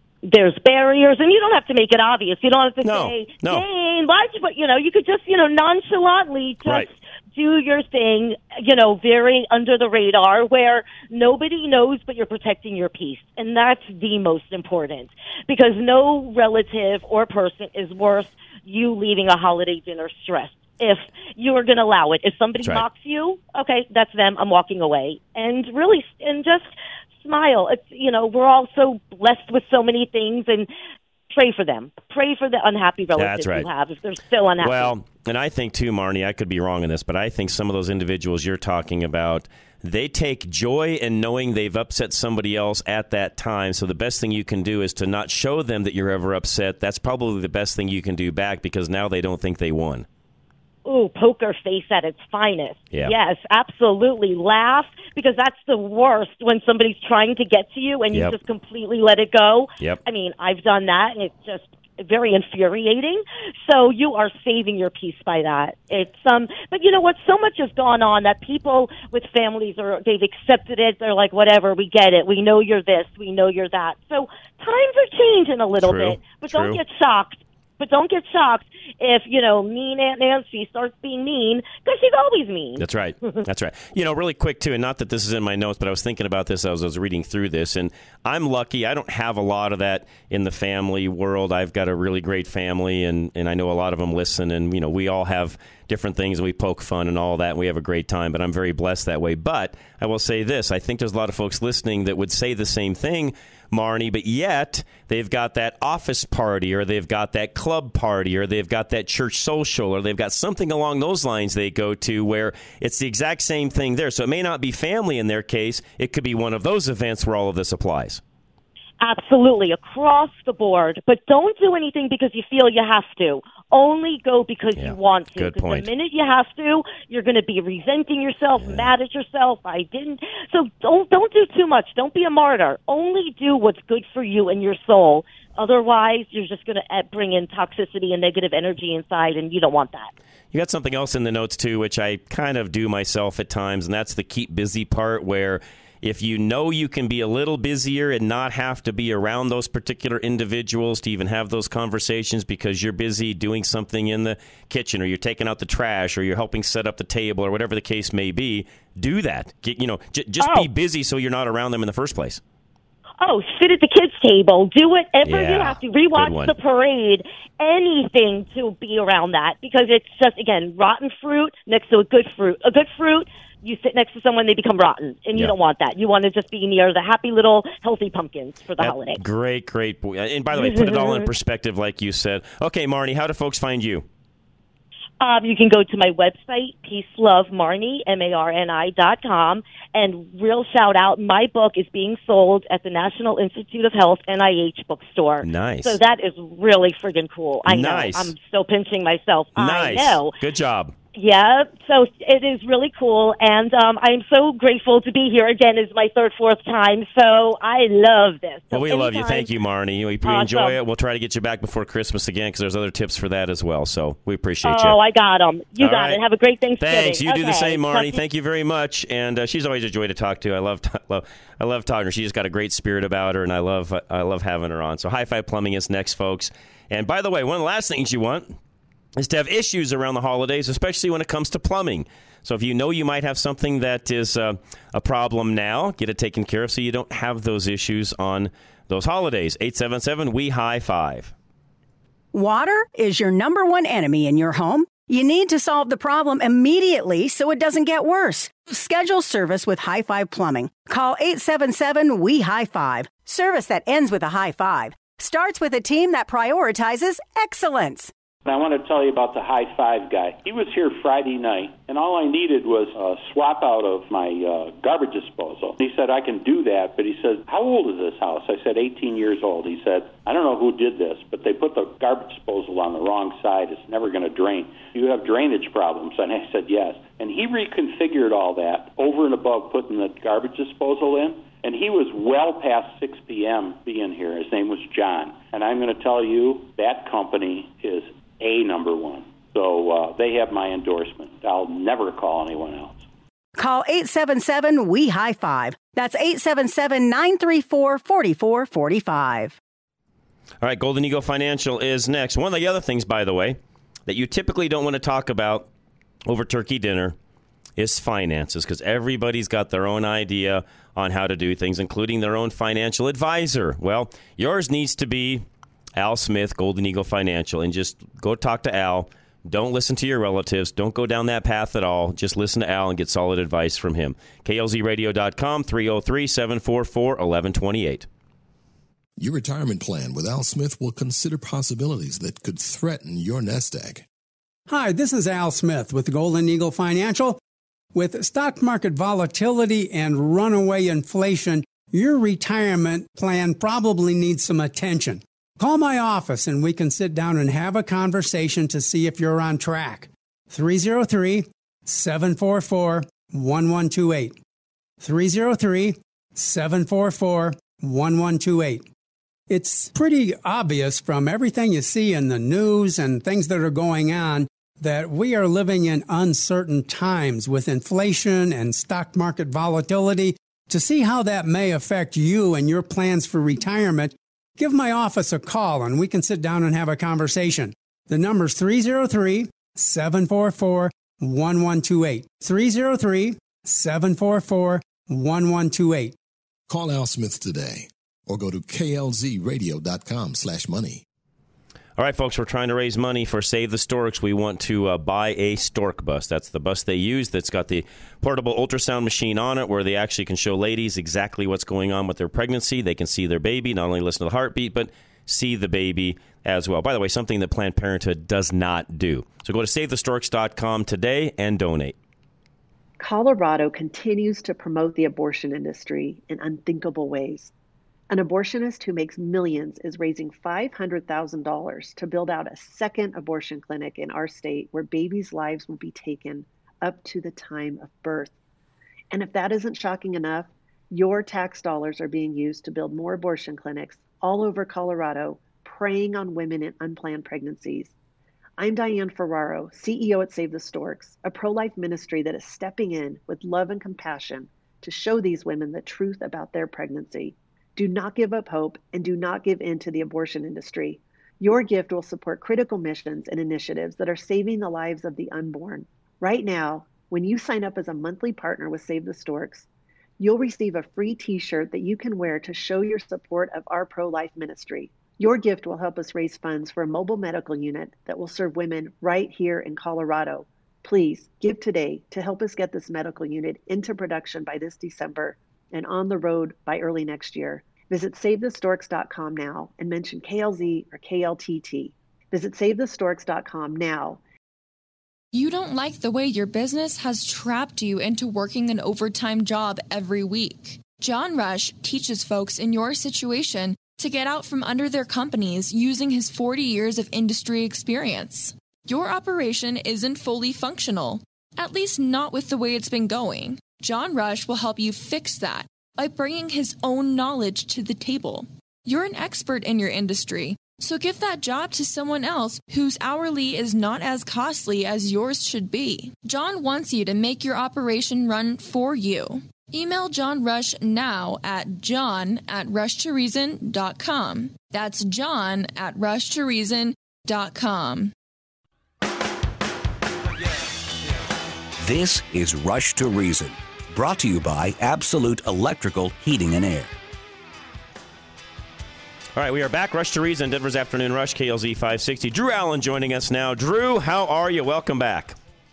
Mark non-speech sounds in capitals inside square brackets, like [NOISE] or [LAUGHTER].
there's barriers, and you don't have to make it obvious. You don't have to No, say, no. "Dane, why'd you?" But you know, you could just you know nonchalantly just Right. Do your thing. You know, very under the radar, where nobody knows, but you're protecting your peace, and that's the most important because no relative or person is worth you leaving a holiday dinner stressed. If you are going to allow it, if somebody right. mocks you, okay, that's them. I'm walking away, and really, and just smile. It's you know we're all so blessed with so many things, and pray for them. Pray for the unhappy relatives right. you have if they're still unhappy. Well, and I think too, Marnie, I could be wrong in this, but I think some of those individuals you're talking about, they take joy in knowing they've upset somebody else at that time. So the best thing you can do is to not show them that you're ever upset. That's probably the best thing you can do back because now they don't think they won. Ooh, poker face at its finest. Yeah. Yes, absolutely. Laugh because that's the worst when somebody's trying to get to you and Yep. you just completely let it go. Yep. I mean, I've done that and it's just very infuriating. So you are saving your peace by that. It's um but you know what so much has gone on that people with families are they've accepted it. They're like whatever, we get it. We know you're this, we know you're that. So times are changing a little True, bit, but don't get shocked. But don't get shocked if, you know, mean Aunt Nancy starts being mean because she's always mean. That's right. [LAUGHS] That's right. You know, really quick too, and not that this is in my notes, but I was thinking about this as I was reading through this, and I'm lucky. I don't have a lot of that in the family world. I've got a really great family, and and I know a lot of them listen, and you know, we all have different things, and we poke fun and all that, and we have a great time. But I'm very blessed that way. But I will say this: I think there's a lot of folks listening that would say the same thing. Marnie, but yet they've got that office party or they've got that club party or they've got that church social or they've got something along those lines they go to where it's the exact same thing there. So it may not be family in their case, it could be one of those events where all of this applies. Absolutely, across the board. But don't do anything because you feel you have to. Only go because Yeah, you want to. good point. the minute you have to, you're going to be resenting yourself, mad at yourself. I didn't. So don't don't do too much. Don't be a martyr. Only do what's good for you and your soul. Otherwise, you're just going to eh, bring in toxicity and negative energy inside, and you don't want that. You got something else in the notes too, which I kind of do myself at times, and that's the keep busy part where if you know you can be a little busier and not have to be around those particular individuals to even have those conversations because you're busy doing something in the kitchen or you're taking out the trash or you're helping set up the table or whatever the case may be, do that. Get, you know, j- just Oh. be busy so you're not around them in the first place. Oh, sit at the kids' table. Do whatever you have to. Rewatch the parade. Anything to be around that because it's just again rotten fruit next to a good fruit. A good fruit. You sit next to someone, they become rotten, and you Yeah. don't want that. You want to just be near the happy little healthy pumpkins for the That- holiday. Great, great. boy. And by the way, put it all in [LAUGHS] perspective, like you said. Okay, Marnie, how do folks find you? Um, you can go to my website, peacelovemarnie, M-A-R-N-I dot com, and real shout out, my book is being sold at the National Institute of Health, NIH bookstore. Nice. So that is really friggin' cool. I Nice. know. I'm still pinching myself. Nice. I know. Good job. Yeah, so it is really cool, and um, I'm so grateful to be here again. It's my third, fourth time, so I love this. So Well, we love you. Thank you, Marnie. We, we Awesome. enjoy it. We'll try to get you back before Christmas again because there's other tips for that as well. So we appreciate you. Oh, I got them. You All got right. it. Have a great Thanksgiving. Thanks. You do the same, Marnie. Thank you very much. And uh, she's always a joy to talk to. I love, love, I love talking to her. She just got a great spirit about her, and I love, I love having her on. So, High Five Plumbing is next, folks. And by the way, one of the last things you want is to have issues around the holidays, especially when it comes to plumbing. So, if you know you might have something that is uh, a problem now, get it taken care of so you don't have those issues on those holidays. Eight seven seven. We high five. Water is your number one enemy in your home. You need to solve the problem immediately so it doesn't get worse. Schedule service with High Five Plumbing. Call 877 We High Five. Service that ends with a high five starts with a team that prioritizes excellence. I want to tell you about the high five guy. He was here Friday night, and all I needed was a swap out of my uh, garbage disposal. He said, I can do that, but he said, How old is this house? I said, 18 years old. He said, I don't know who did this, but they put the garbage disposal on the wrong side. It's never going to drain. You have drainage problems. And I said, Yes. And he reconfigured all that over and above putting the garbage disposal in. And he was well past 6 p.m. being here. His name was John. And I'm going to tell you, that company is a number one. So uh, they have my endorsement. I'll never call anyone else. Call 877 We High Five. That's 877 934 4445. All right, Golden Eagle Financial is next. One of the other things, by the way, that you typically don't want to talk about over turkey dinner is finances because everybody's got their own idea on how to do things, including their own financial advisor. Well, yours needs to be Al Smith, Golden Eagle Financial, and just go talk to Al. Don't listen to your relatives. Don't go down that path at all. Just listen to Al and get solid advice from him. KLZradio.com, 303 744 1128. Your retirement plan with Al Smith will consider possibilities that could threaten your nest egg. Hi, this is Al Smith with Golden Eagle Financial. With stock market volatility and runaway inflation, your retirement plan probably needs some attention. Call my office and we can sit down and have a conversation to see if you're on track. 303 744 1128. 303 744 1128. It's pretty obvious from everything you see in the news and things that are going on that we are living in uncertain times with inflation and stock market volatility. To see how that may affect you and your plans for retirement, give my office a call and we can sit down and have a conversation. The number's 303 744 1128. 303 744 1128. Call Al Smith today or go to klzradio.com slash money. All right, folks, we're trying to raise money for Save the Storks. We want to uh, buy a stork bus. That's the bus they use that's got the portable ultrasound machine on it where they actually can show ladies exactly what's going on with their pregnancy. They can see their baby, not only listen to the heartbeat, but see the baby as well. By the way, something that Planned Parenthood does not do. So go to SaveTheStorks.com today and donate. Colorado continues to promote the abortion industry in unthinkable ways. An abortionist who makes millions is raising $500,000 to build out a second abortion clinic in our state where babies' lives will be taken up to the time of birth. And if that isn't shocking enough, your tax dollars are being used to build more abortion clinics all over Colorado, preying on women in unplanned pregnancies. I'm Diane Ferraro, CEO at Save the Storks, a pro life ministry that is stepping in with love and compassion to show these women the truth about their pregnancy. Do not give up hope and do not give in to the abortion industry. Your gift will support critical missions and initiatives that are saving the lives of the unborn. Right now, when you sign up as a monthly partner with Save the Storks, you'll receive a free t shirt that you can wear to show your support of our pro life ministry. Your gift will help us raise funds for a mobile medical unit that will serve women right here in Colorado. Please give today to help us get this medical unit into production by this December and on the road by early next year. Visit SaveTheStorks.com now and mention KLZ or KLTT. Visit SaveTheStorks.com now You don't like the way your business has trapped you into working an overtime job every week. John Rush teaches folks in your situation to get out from under their companies using his 40 years of industry experience. Your operation isn't fully functional, at least not with the way it's been going. John Rush will help you fix that by bringing his own knowledge to the table. You're an expert in your industry, so give that job to someone else whose hourly is not as costly as yours should be. John wants you to make your operation run for you. Email John Rush now at john at rushtoreason.com. That's john at rushtoreason.com. This is Rush to Reason, brought to you by Absolute Electrical Heating and Air. All right, we are back. Rush to Reason, Denver's Afternoon Rush, KLZ 560. Drew Allen joining us now. Drew, how are you? Welcome back.